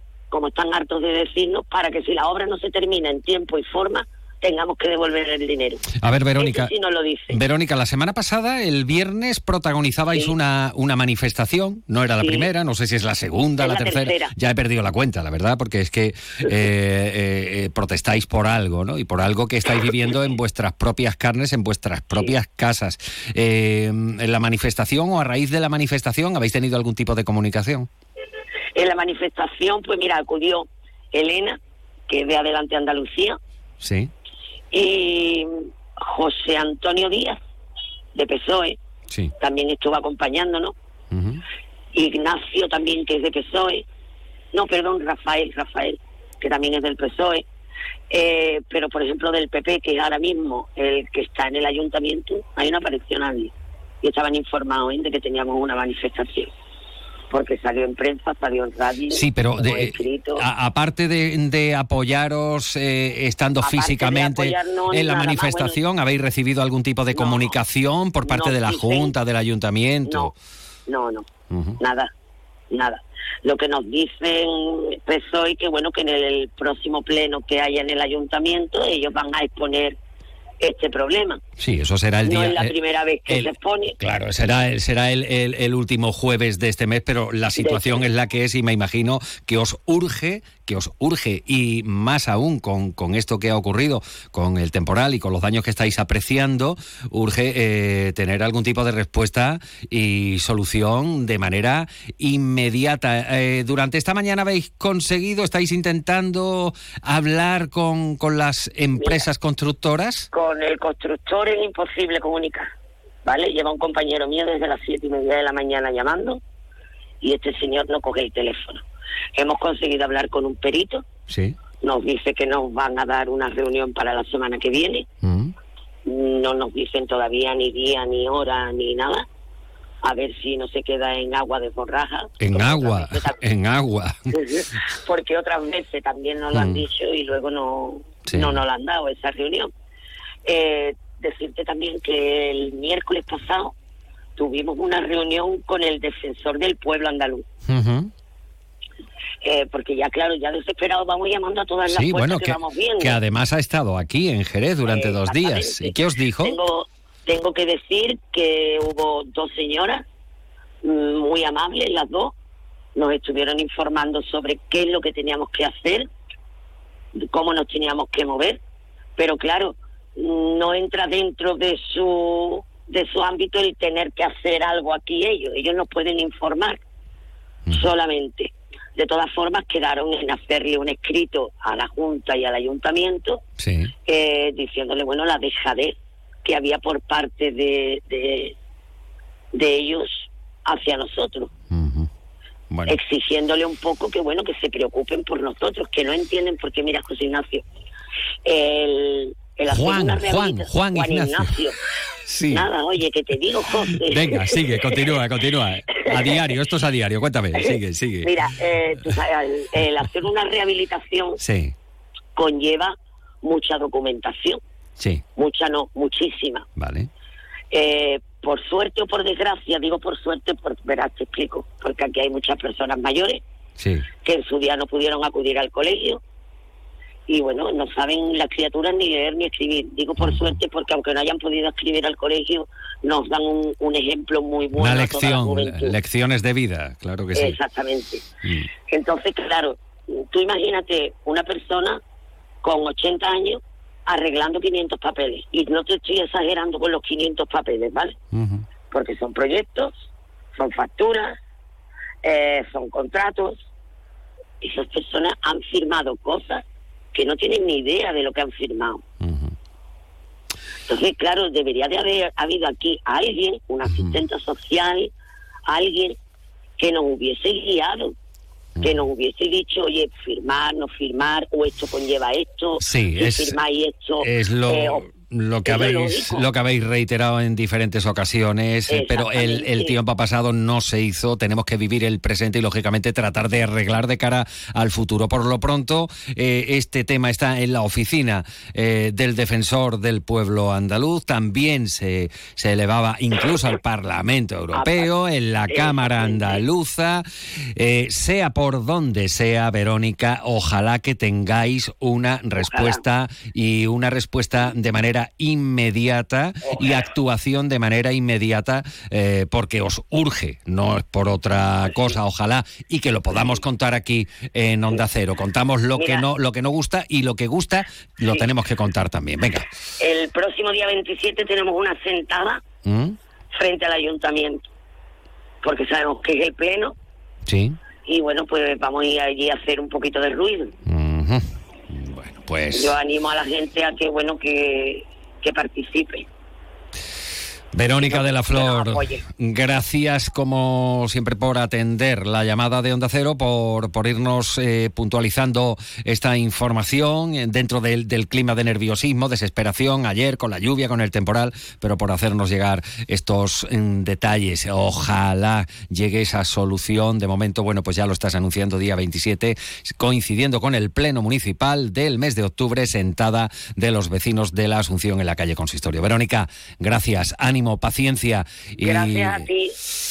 como están hartos de decirnos, para que si la obra no se termina en tiempo y forma, tengamos que devolver el dinero. A ver, Verónica. Eso sí nos lo dice. Verónica, la semana pasada, el viernes, protagonizabais una, una manifestación. No era la Sí. primera, no sé si es la segunda, Es la, la tercera. tercera. Ya he perdido la cuenta, la verdad, porque es que eh, eh, eh, protestáis por algo, ¿no? Y por algo que estáis viviendo en vuestras propias carnes, en vuestras propias casas. Eh, ¿En la manifestación o a raíz de la manifestación habéis tenido algún tipo de comunicación? En la manifestación, pues mira, acudió Elena, que es de Adelante Andalucía, Sí. Y José Antonio Díaz, de PSOE, Sí. también estuvo acompañándonos. Ignacio también, que es de PSOE. No, perdón, Rafael, Rafael, que también es del PSOE. Eh, pero, por ejemplo, del PP, que es ahora mismo el que está en el ayuntamiento, ahí no apareció nadie. Y estaban informados ¿eh? de que teníamos una manifestación. Porque salió en prensa, salió en radio. Sí, pero de- escrito. a- aparte de, de apoyaros eh, estando Aparte físicamente apoyarnos, en la manifestación, ¿habéis recibido algún tipo de comunicación por parte no de la Junta, del Ayuntamiento? No, no, nada, nada. Lo que nos dicen PSOE que bueno que en el próximo pleno que haya en el ayuntamiento ellos van a exponer este problema. Sí, eso será el no día. es la eh, primera vez que el- se expone. Claro, será, será el, el- el último jueves de este mes, pero la situación es la que es y me imagino que os urge, que os urge y más aún con, con esto que ha ocurrido, con el temporal y con los daños que estáis apreciando, urge eh, tener algún tipo de respuesta y solución de manera inmediata. Eh, durante esta mañana habéis conseguido, estáis intentando hablar con, con las empresas constructoras. Con el constructor es imposible comunicar, ¿vale? Lleva un compañero mío desde las siete y media de la mañana llamando y este señor no coge el teléfono. Hemos conseguido hablar con un perito, Sí. nos dice que nos van a dar una reunión para la semana que viene. Mm. no nos dicen todavía ni día, ni hora, ni nada. A ver si no se queda en agua de borraja. En agua, en agua. Porque otras veces también nos lo han Mm. dicho y luego no, Sí. no nos lo han dado esa reunión. Eh, decirte también que el miércoles pasado tuvimos una reunión con el defensor del pueblo andaluz. Ujú. Eh, porque ya, claro, ya desesperados vamos llamando a todas las Sí, bueno, que, que, vamos viendo. que además ha estado aquí en Jerez durante dos días. ¿Y qué os dijo? Tengo, tengo que decir que hubo dos señoras mm, muy amables, las dos, nos estuvieron informando sobre qué es lo que teníamos que hacer, cómo nos teníamos que mover, pero claro, no entra dentro de su de su ámbito el tener que hacer algo aquí ellos, ellos nos pueden informar solamente. De todas formas, quedaron en hacerle un escrito a la Junta y al Ayuntamiento Sí. eh, diciéndole, bueno, la dejadez que había por parte de, de, de ellos hacia nosotros, Bueno. exigiéndole un poco que, bueno, que se preocupen por nosotros, que no entienden, porque mira, José Ignacio, el, el hacer Juan, una Juan, rehabilita- Juan Ignacio. Sí. Nada, oye, que te digo, José. Venga, sigue, continúa, continúa. A diario, esto es a diario. Cuéntame, sigue, sigue. Mira, eh, tú sabes, el, el hacer una rehabilitación Sí, conlleva mucha documentación, sí, mucha no, muchísima. vale. Eh, por suerte o por desgracia, digo por suerte, por, verás, te explico, porque aquí hay muchas personas mayores Sí. que en su día no pudieron acudir al colegio y bueno, no saben las criaturas ni leer ni escribir. Digo por suerte porque aunque no hayan podido escribir al colegio, nos dan un, un ejemplo muy bueno. Una la lección, lecciones de vida, claro que sí. Exactamente. Mm. Entonces, claro, tú imagínate una persona con 80 años arreglando 500 papeles. Y no te estoy exagerando con los 500 papeles, ¿vale? Porque son proyectos, son facturas, eh, son contratos. Esas personas han firmado cosas que no tienen ni idea de lo que han firmado. Entonces, claro, debería de haber habido aquí alguien, un asistente social, alguien que nos hubiese guiado, que nos hubiese dicho, oye, firmar, no firmar, o esto conlleva esto, Sí, si es- firmáis esto, Es lo, eh, lo que lo habéis lo que habéis reiterado en diferentes ocasiones, eh, pero el, el tiempo pasado, no se hizo, tenemos que vivir el presente y lógicamente tratar de arreglar de cara al futuro. Por lo pronto, eh, este tema está en la oficina eh, del defensor del pueblo andaluz, también se, se elevaba incluso al Parlamento Europeo, en la Cámara Andaluza, eh, sea por donde sea, Verónica, ojalá que tengáis una respuesta y una respuesta de manera inmediata y actuación de manera inmediata eh, porque os urge, no es por otra cosa, ojalá y que lo podamos contar aquí en Onda Cero. Contamos lo que no lo que no gusta y lo que gusta lo tenemos que contar también. Venga. el próximo día 27 tenemos una sentada ¿Mm? frente al ayuntamiento, porque sabemos que es el pleno Sí. y bueno, pues vamos a ir allí a hacer un poquito de ruido. Bueno, pues Yo animo a la gente a que, bueno, que, que participe. Verónica de la Flor, gracias como siempre por atender la llamada de Onda Cero, por, por irnos eh, puntualizando esta información eh, dentro del, del clima de nerviosismo, desesperación, ayer con la lluvia, con el temporal, pero por hacernos llegar estos mm, detalles. Ojalá llegue esa solución. De momento, bueno, pues ya lo estás anunciando día 27, coincidiendo con el Pleno Municipal del mes de octubre, sentada de los vecinos de la Asunción en la calle Consistorio. Verónica, gracias, ánimo, paciencia. Y, Gracias a ti.